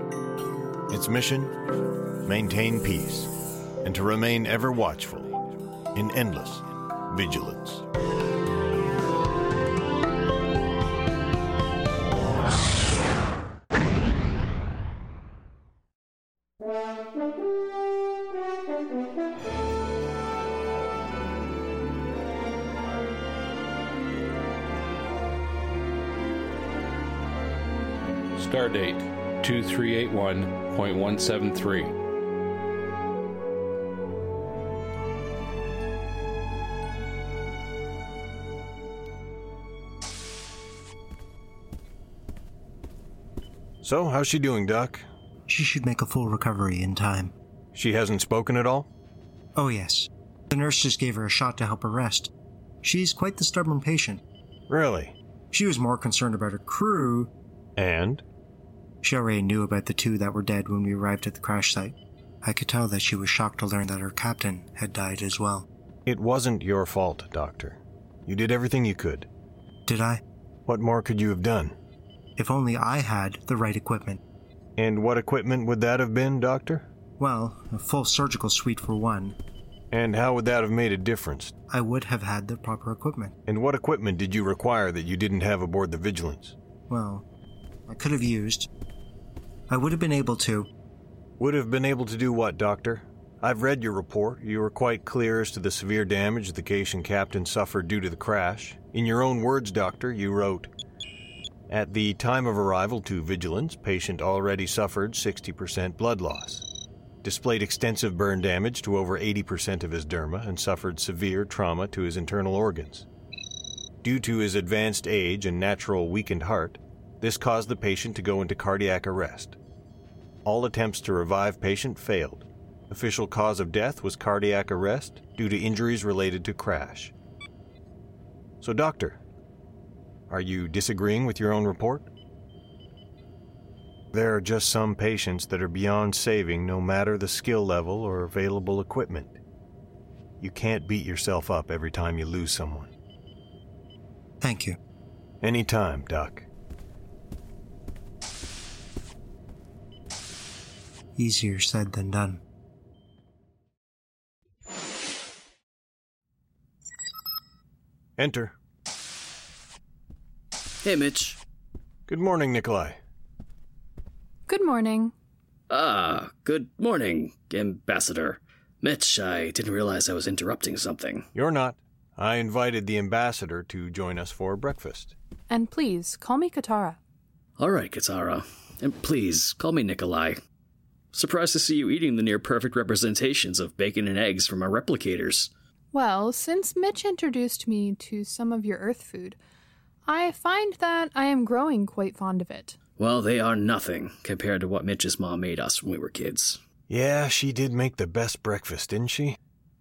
Its mission? Maintain peace, and to remain ever watchful, in endless vigilance. 2381.173. So, how's she doing, Doc? She should make a full recovery in time. She hasn't spoken at all? Oh, yes. The nurse just gave her a shot to help her rest. She's quite the stubborn patient. Really? She was more concerned about her crew. And? She already knew about the two that were dead when we arrived at the crash site. I could tell that she was shocked to learn that her captain had died as well. It wasn't your fault, Doctor. You did everything you could. Did I? What more could you have done? If only I had the right equipment. And what equipment would that have been, Doctor? Well, a full surgical suite for one. And how would that have made a difference? I would have had the proper equipment. And what equipment did you require that you didn't have aboard the Vigilance? Well, I could have used. I would have been able to. Would have been able to do what, Doctor? I've read your report. You were quite clear as to the severe damage the Cation captain suffered due to the crash. In your own words, Doctor, you wrote At the time of arrival to Vigilance, patient already suffered 60% blood loss, displayed extensive burn damage to over 80% of his derma, and suffered severe trauma to his internal organs. Due to his advanced age and natural weakened heart, this caused the patient to go into cardiac arrest. All attempts to revive patient failed. Official cause of death was cardiac arrest due to injuries related to crash. So, doctor, are you disagreeing with your own report? There are just some patients that are beyond saving no matter the skill level or available equipment. You can't beat yourself up every time you lose someone. Thank you. Anytime, Doc. Easier said than done. Enter. Hey, Mitch. Good morning, Nikolai. Good morning. Ah, good morning, Ambassador. Mitch, I didn't realize I was interrupting something. You're not. I invited the ambassador to join us for breakfast. And please, call me Katara. All right, Katara. And please, call me Nikolai. Surprised to see you eating the near perfect representations of bacon and eggs from our replicators. Well, since Mitch introduced me to some of your Earth food, I find that I am growing quite fond of it. Well, they are nothing compared to what Mitch's mom made us when we were kids. Yeah, she did make the best breakfast, didn't she?